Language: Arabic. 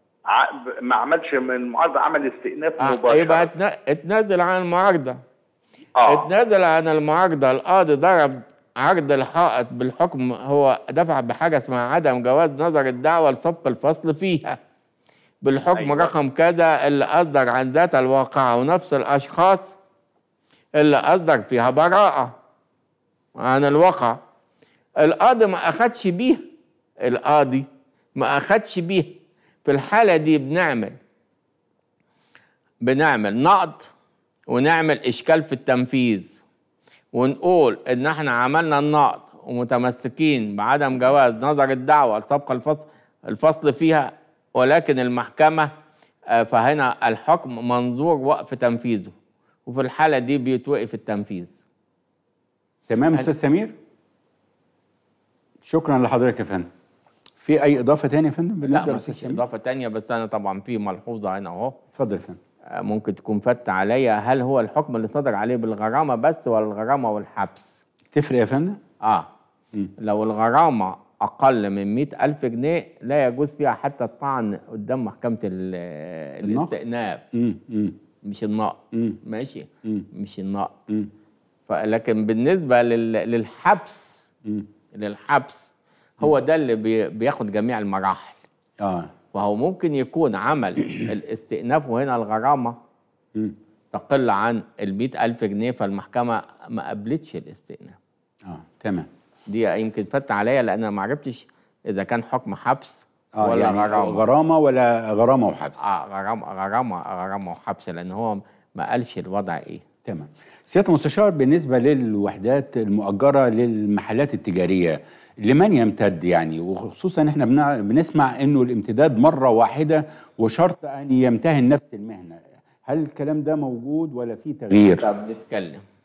ما عملش من معارضة عمل استئناف آه، مباشرة. يبقى اتنا- اتنازل عن المعارضة. آه. اتنازل عن المعارضة. القاضي ضرب عرض الحائط بالحكم هو دفع بحاجة اسمها عدم جواز نظر الدعوة لسبق الفصل فيها. بالحكم أيوة. رقم كذا اللي أصدر عن ذات الواقعه ونفس الأشخاص اللي أصدر فيها براءة عن الواقع. القاضي ما أخدش بيه القاضي ما أخدش بيه. في الحالة دي بنعمل بنعمل نقد ونعمل إشكال في التنفيذ. ونقول إن إحنا عملنا النقد ومتمسكين بعدم جواز نظر الدعوة لسبق الفصل الفصل فيها ولكن المحكمة آه، فهنا الحكم منظور وقف تنفيذه. وفي الحالة دي بيتوقف التنفيذ. تمام أستاذ سمير؟ شكرا لحضرتك يا فندم. في أي إضافة تانية يا فندم لا بالنسبة ما للاستاذ فيش إضافة تانية بس أنا طبعا في ملحوظة هنا أهو. اتفضل يا فندم. ممكن تكون فت عليا. هل هو الحكم اللي صدر عليه بالغرامة بس ولا الغرامة والحبس؟ تفرق يا فندم؟ آه. لو الغرامة أقل من مئة ألف جنيه لا يجوز فيها حتى الطعن قدام النقض؟ الاستئناف. مش النقد. ماشي. مش النقد. لكن بالنسبة لل- للحبس. للحبس هو ده اللي بي- بياخد جميع المراحل. آه. فهو ممكن يكون عمل الاستئناف وهنا الغرامة. تقل عن المئة ألف جنيه فالمحكمة ما قبلتش الاستئناف. آه تمام. دي يمكن فت عليا لأن أنا ما عرفتش إذا كان حكم حبس آه ولا يعني غرامة. غرامة ولا غرامة وحبس. آه غرامة غرامة غرامة وحبس لأن هو ما قالش الوضع إيه. تمام. سيادة المستشار بالنسبة للوحدات المؤجرة للمحلات التجارية لمن يمتد يعني؟ وخصوصا إحنا بنسمع إنه الامتداد مرة واحدة وشرط أن يمتهن نفس المهنة. هل الكلام ده موجود ولا في تغيير؟ طب نتكلم.